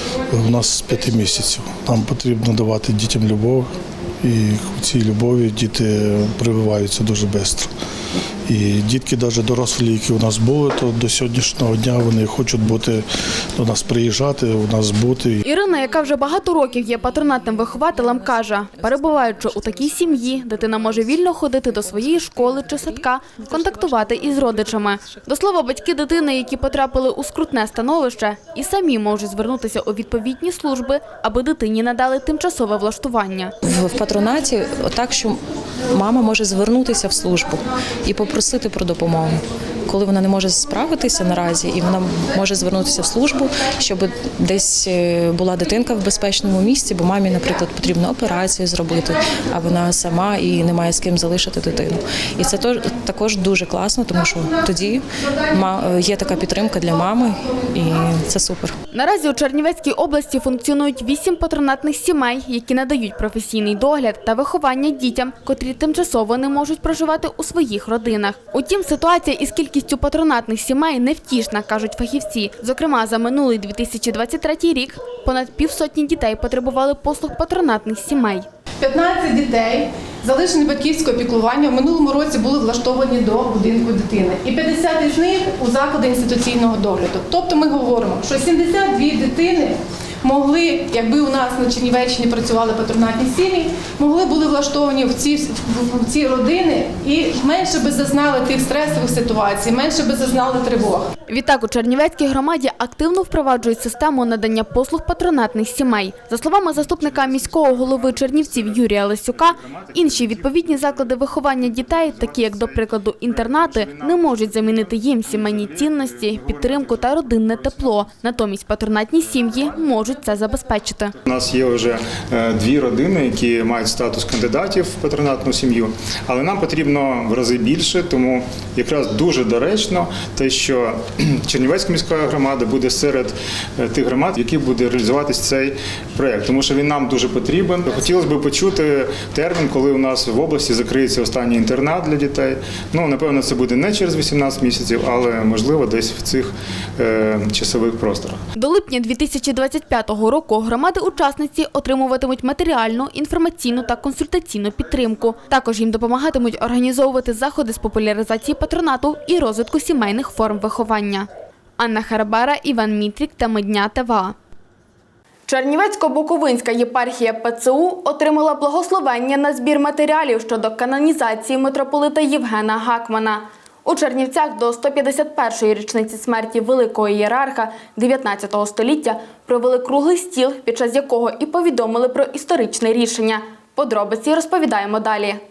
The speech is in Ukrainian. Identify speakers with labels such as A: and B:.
A: в нас з п'яти місяців. Нам потрібно давати дітям любов. І в цій любові діти прививаються дуже швидко. І дітки, навіть дорослі, які у нас були, то до сьогоднішнього дня вони хочуть бути до нас приїжджати, у нас бути.
B: Ірина, яка вже багато років є патронатним вихователем, каже, перебуваючи у такій сім'ї, дитина може вільно ходити до своєї школи чи садка, контактувати із родичами. До слова, батьки дитини, які потрапили у скрутне становище, і самі можуть звернутися у відповідні служби, аби дитині надали тимчасове влаштування.
C: в патронаті так, що мама може звернутися в службу і попросити про допомогу. Коли вона не може справитися наразі, і вона може звернутися в службу, щоб десь е, була дитинка в безпечному місці, бо мамі, наприклад, потрібно операцію зробити, а вона сама і не має з ким залишити дитину. І це також дуже класно, тому що тоді ма- є така підтримка для мами, і це супер.
B: Наразі у Чернівецькій області функціонують вісім патронатних сімей, які надають професійний догляд та виховання дітям, котрі тимчасово не можуть проживати у своїх родинах. Утім, ситуація із кількістю патронатних сімей невтішна, кажуть фахівці. Зокрема, за минулий 2023 рік понад півсотні дітей потребували послуг патронатних сімей.
D: 15 дітей, залишені батьківського піклування, в минулому році були влаштовані до будинку дитини. І 50 із них у заклади інституційного догляду. Тобто ми говоримо, що 72 дитини могли, якби у нас на Чернівеччині працювали патронатні сім'ї, могли були влаштовані в ці, в ці родини і менше би зазнали тих стресових ситуацій, менше би зазнали тривог.
B: Відтак у Чернівецькій громаді активно впроваджують систему надання послуг патронатних сімей. За словами заступника міського голови Чернівців Юрія Лисюка, інші відповідні заклади виховання дітей, такі як, до прикладу, інтернати, не можуть замінити їм сімейні цінності, підтримку та родинне тепло. Натомість патронатні сім'ї можуть це забезпечити.
E: У нас є вже е, дві родини, які мають статус кандидатів в патронатну сім'ю, але нам потрібно в рази більше, тому якраз дуже доречно те, що Чернівецька міська громада буде серед е, тих громад, в яких буде реалізуватись цей проект, тому що він нам дуже потрібен. Хотілося б почути термін, коли у нас в області закриється останній інтернат для дітей. Ну напевно, це буде не через 18 місяців, але можливо десь в цих е, часових просторах.
B: До липня 2025 року громади-учасниці отримуватимуть матеріальну, інформаційну та консультаційну підтримку. Також їм допомагатимуть організовувати заходи з популяризації патронату і розвитку сімейних форм виховання. Анна Харабара, Іван Мітрік та Медня ТВА. Чернівецько-Буковинська єпархія ПЦУ отримала благословення на збір матеріалів щодо канонізації митрополита Євгена Гакмана. У Чернівцях до 151-ї річниці смерті великого ієрарха 19 століття провели круглий стіл, під час якого і повідомили про історичне рішення. Подробиці розповідаємо далі.